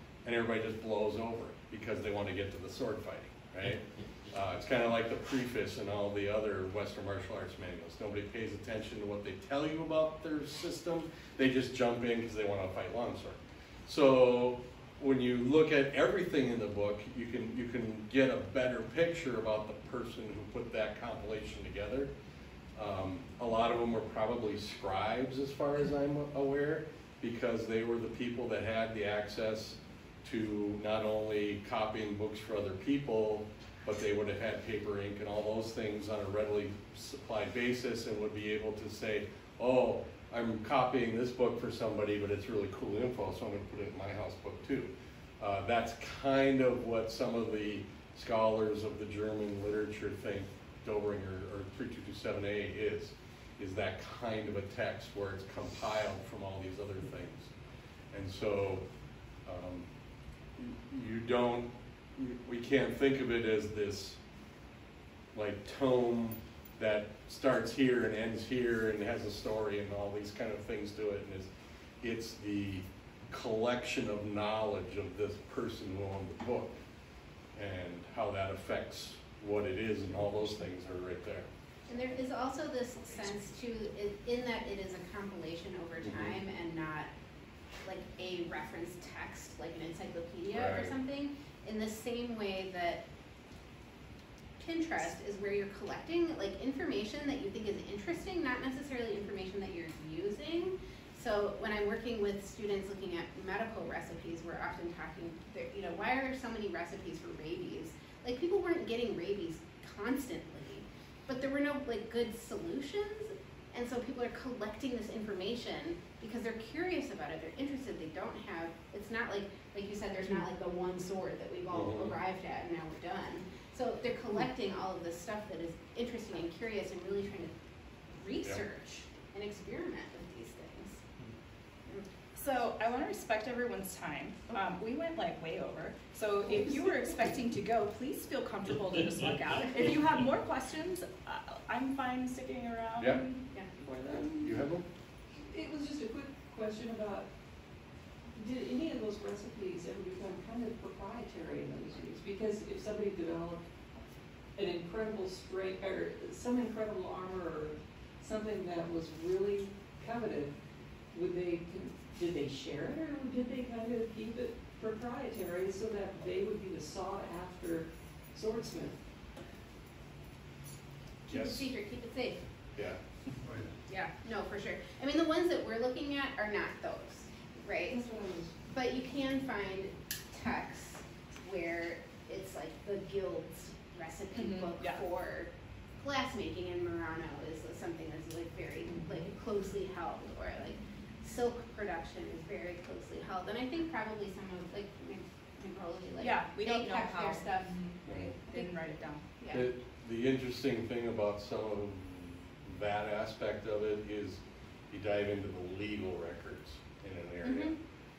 and everybody just blows over it because they want to get to the sword fighting, right? Uh, it's kind of like the preface in all the other Western martial arts manuals. Nobody pays attention to what they tell you about their system. They just jump in because they want to fight longsword. So when you look at everything in the book, you can you can get a better picture about the person who put that compilation together. Um, a lot of them were probably scribes, as far as I'm aware, because they were the people that had the access to not only copying books for other people, but they would have had paper, ink, and all those things on a readily supplied basis and would be able to say, oh, I'm copying this book for somebody, but it's really cool info, so I'm gonna put it in my house book too. Uh, that's kind of what some of the scholars of the German literature think Dobringer or 3227A is, is that kind of a text where it's compiled from all these other things. And so, um, you don't, we can't think of it as this like tome that starts here and ends here and has a story and all these kind of things to it. And it's, it's the collection of knowledge of this person who owned the book and how that affects what it is and all those things are right there. And there is also this sense too, in that it is a compilation over Mhm. time and not like a reference text, like an encyclopedia or something. In the same way that Pinterest is where you're collecting like information that you think is interesting, not necessarily information that you're using. So when I'm working with students looking at medical recipes, we're often talking, you know, why are there so many recipes for rabies? Like people weren't getting rabies constantly, but there were no like good solutions. And so people are collecting this information because they're curious about it, they're interested, they don't have, it's not like, like you said, there's not hmm. like the one sword that we've all arrived at and now we're done. So they're collecting all of this stuff that is interesting and curious and really trying to research and experiment with these things. So I want to respect everyone's time. Um, we went like way over. So if you were expecting to go, please feel comfortable to just walk out. If you have more questions, uh, I'm fine sticking around Yeah. yeah. for them. You have them? It was just a quick question about, did any of those recipes ever become kind of proprietary in those years? Because if somebody developed an incredible strength, or some incredible armor, or something that was really coveted, would they, did they share it, or did they kind of keep it proprietary so that they would be the sought-after swordsmith? Keep it Yes. secret, keep it safe. Yeah. Yeah, no, for sure. I mean, the ones that we're looking at are not those, right? That's what I was. But you can find texts where it's like the guild's recipe Mhm, book yeah. for glass making in Murano is something that's like very like closely held, or like silk production is very closely held. And I think probably some of like maybe probably like Yeah, we don't they know how. their stuff. Mhm. Right. Didn't write it down. Yeah. The, the interesting thing about some of that aspect of it is you dive into the legal records in an area. Mhm.